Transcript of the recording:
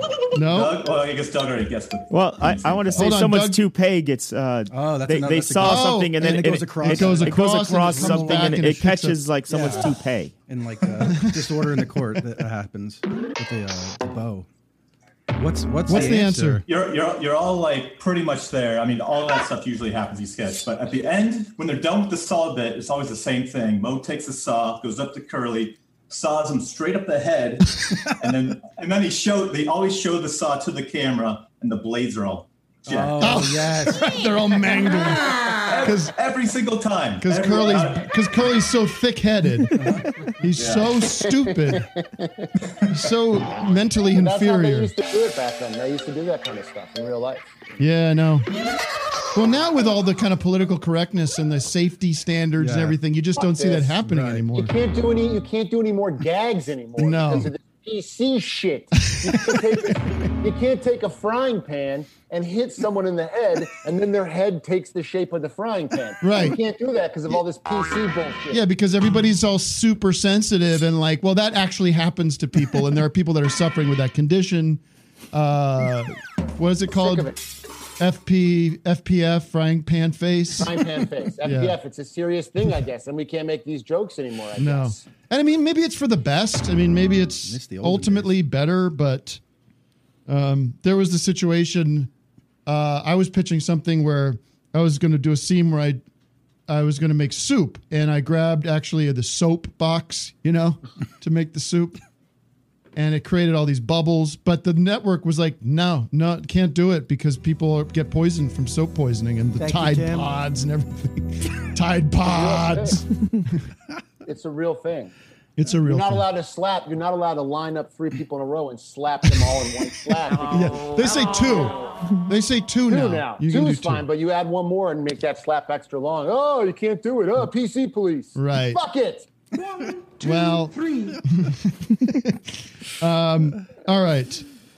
No. Doug, well, I guess Doug already guessed it. Well, I, I want to say Hold on, someone's Doug. toupee gets. Uh, oh, that's they, another- they that's a saw good- Oh, something and then and it goes across It goes it. across, It goes across and it comes something back and, and it, it shoots catches up. like someone's Yeah. toupee. and like uh, disorder in the court that happens with the, uh, the bow. What's what's the, answer? You're, you're, you're all like pretty much there. I mean, all that stuff usually happens, you sketch. But at the end, when they're done with the saw bit, it's always the same thing. Mo takes the saw, goes up to Curly, saws him straight up the head, and then and then he showed they always show the saw to the camera, and the blades are all Jack. Oh, yes. They're all mangled. Because every single time. Because Every Curly's time. because Curly's so thick-headed. He's Yeah. so stupid. He's so mentally But That's how they inferior. used to do it back then. They used to do that kind of stuff in real life. Yeah, I know. Well, now with all the kind of political correctness and the safety standards and Yeah. everything, you just Fuck don't see that this. happening anymore. You can't do any. You can't do any more gags anymore. No. because of this PC shit. You can't, take a, you can't take a frying pan and hit someone in the head, and then their head takes the shape of the frying pan. Right. You can't do that because of all this PC bullshit. Yeah, because everybody's all super sensitive and like, well, that actually happens to people, and there are people that are suffering with that condition. Uh, what is it called? FP FPF frying pan face. Frying pan face. Yeah. FPF. It's a serious thing, I guess, and we can't make these jokes anymore. I No, guess. and I mean maybe it's for the best. I mean maybe it's ultimately better, but um, there was the situation. Uh, I was pitching something where I was going to do a scene where I I was going to make soup, and I grabbed actually the soap box, you know, to make the soup, and it created all these bubbles. But the network was like, no, no, can't do it because people are- get poisoned from soap poisoning and the Thank you, Tide Tim. Pods and everything. Tide Pods. It's a real thing. It's a real You're not thing. allowed to slap. You're not allowed to line up three people in a row and slap them all in one slap. Yeah, they say two. They say two, Oh. Two now. now. You can do Two's fine, but you add one more and make that slap extra long. Oh, you can't do it. Oh, PC police. Right. Fuck it. well, um, all right.